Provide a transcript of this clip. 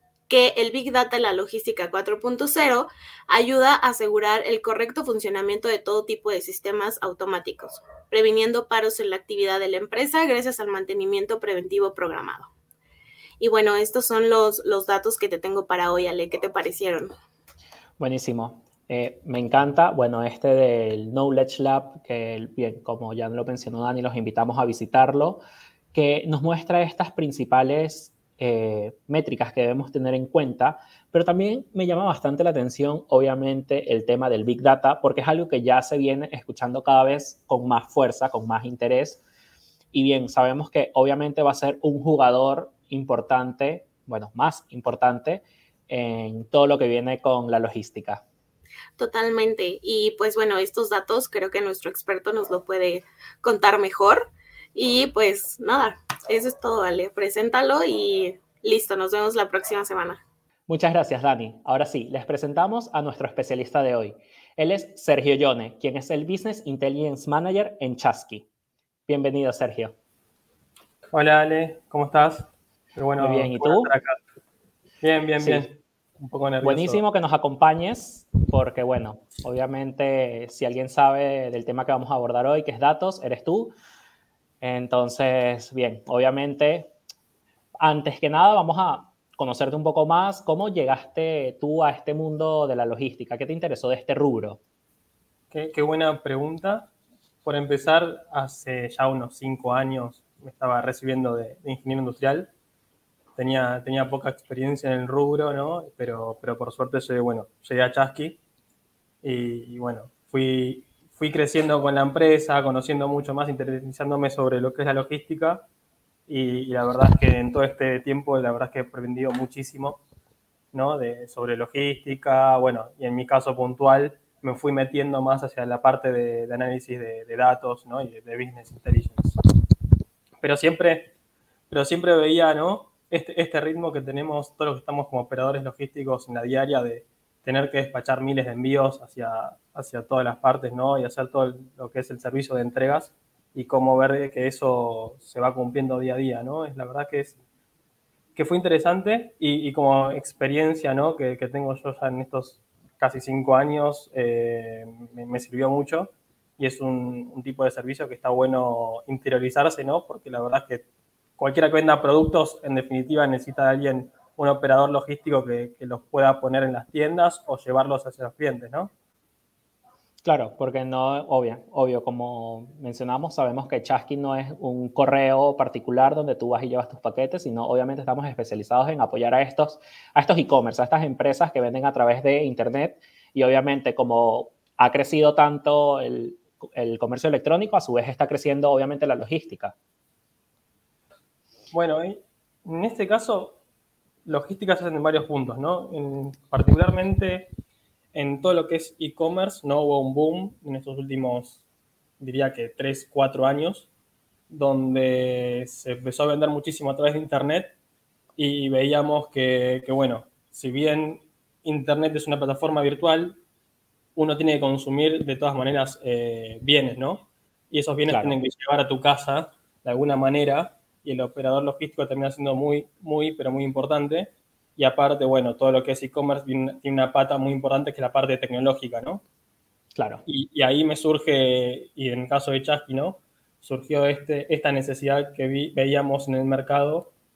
que el Big Data en la logística 4.0 ayuda a asegurar el correcto funcionamiento de todo tipo de sistemas automáticos, previniendo paros en la actividad de la empresa gracias al mantenimiento preventivo programado. Y bueno, estos son los, los datos que te tengo para hoy, Ale. ¿Qué te parecieron? Buenísimo. Eh, me encanta, bueno, este del Knowledge Lab, que bien, como ya lo mencionó Dani, los invitamos a visitarlo, que nos muestra estas principales eh, métricas que debemos tener en cuenta, pero también me llama bastante la atención, obviamente, el tema del Big Data, porque es algo que ya se viene escuchando cada vez con más fuerza, con más interés. Y bien, sabemos que obviamente va a ser un jugador importante, bueno, más importante en todo lo que viene con la logística. Totalmente. Y pues bueno, estos datos creo que nuestro experto nos lo puede contar mejor. Y pues nada, eso es todo, vale. Preséntalo y listo, nos vemos la próxima semana. Muchas gracias, Dani. Ahora sí, les presentamos a nuestro especialista de hoy. Él es Sergio Yone, quien es el Business Intelligence Manager en Chasqui. Bienvenido, Sergio. Hola, Ale, ¿cómo estás? Muy bien, ¿y tú? Bien, bien, bien. Un poco nervioso. Buenísimo que nos acompañes, porque bueno, obviamente si alguien sabe del tema que vamos a abordar hoy, que es datos, eres tú. Entonces, bien, obviamente, antes que nada vamos a conocerte un poco más. ¿Cómo llegaste tú a este mundo de la logística? ¿Qué te interesó de este rubro? Qué, buena pregunta. Por empezar, hace ya unos cinco años me estaba recibiendo de, ingeniero industrial tenía, tenía poca experiencia en el rubro, ¿no? Pero, pero por suerte llegué, bueno, llegué a Chasqui y, bueno, fui, fui creciendo con la empresa, conociendo mucho más, interesándome sobre lo que es la logística y, la verdad es que en todo este tiempo, la verdad es que he aprendido muchísimo, ¿no? De, sobre logística, bueno, y en mi caso puntual, me fui metiendo más hacia la parte de, análisis de, datos, ¿no? Y de, de business intelligence. Pero siempre pero siempre veía, ¿no? Este, este ritmo que tenemos todos los que estamos como operadores logísticos en la diaria de tener que despachar miles de envíos hacia, hacia todas las partes, ¿no? Y hacer todo lo que es el servicio de entregas y cómo ver que eso se va cumpliendo día a día, ¿no? Es la verdad que es que fue interesante y, como experiencia, ¿no? Que, que, tengo yo ya en estos casi cinco años, eh, me, me, sirvió mucho y es un, un, tipo de servicio que está bueno interiorizarse, ¿no? Porque la verdad es que cualquiera que venda productos, en definitiva, necesita de alguien, un operador logístico que, los pueda poner en las tiendas o llevarlos hacia los clientes, ¿no? Claro, porque no, obvio, obvio, como mencionamos, sabemos que Chasky no es un correo particular donde tú vas y llevas tus paquetes, sino obviamente estamos especializados en apoyar a estos a estos e-commerce, a estas empresas que venden a través de Internet y obviamente como ha crecido tanto el, el comercio electrónico, a su vez está creciendo obviamente la logística. Bueno, en este caso, logística se hace en varios puntos, ¿no? En, particularmente en todo lo que es e-commerce, ¿no? Hubo un boom en estos últimos, diría que 3, 4 años, donde se empezó a vender muchísimo a través de Internet y veíamos que, bueno, si bien Internet es una plataforma virtual, uno tiene que consumir de todas maneras eh, bienes, ¿no? Y esos bienes tienen que llevar a tu casa de alguna manera y el operador logístico termina siendo muy, muy, pero muy importante. Y aparte, bueno, todo lo que es e-commerce tiene una pata muy importante que es la parte tecnológica, ¿no? Claro. Y, ahí me surge, y en el caso de Chasky, ¿no? Surgió este, esta necesidad que veíamos en el mercado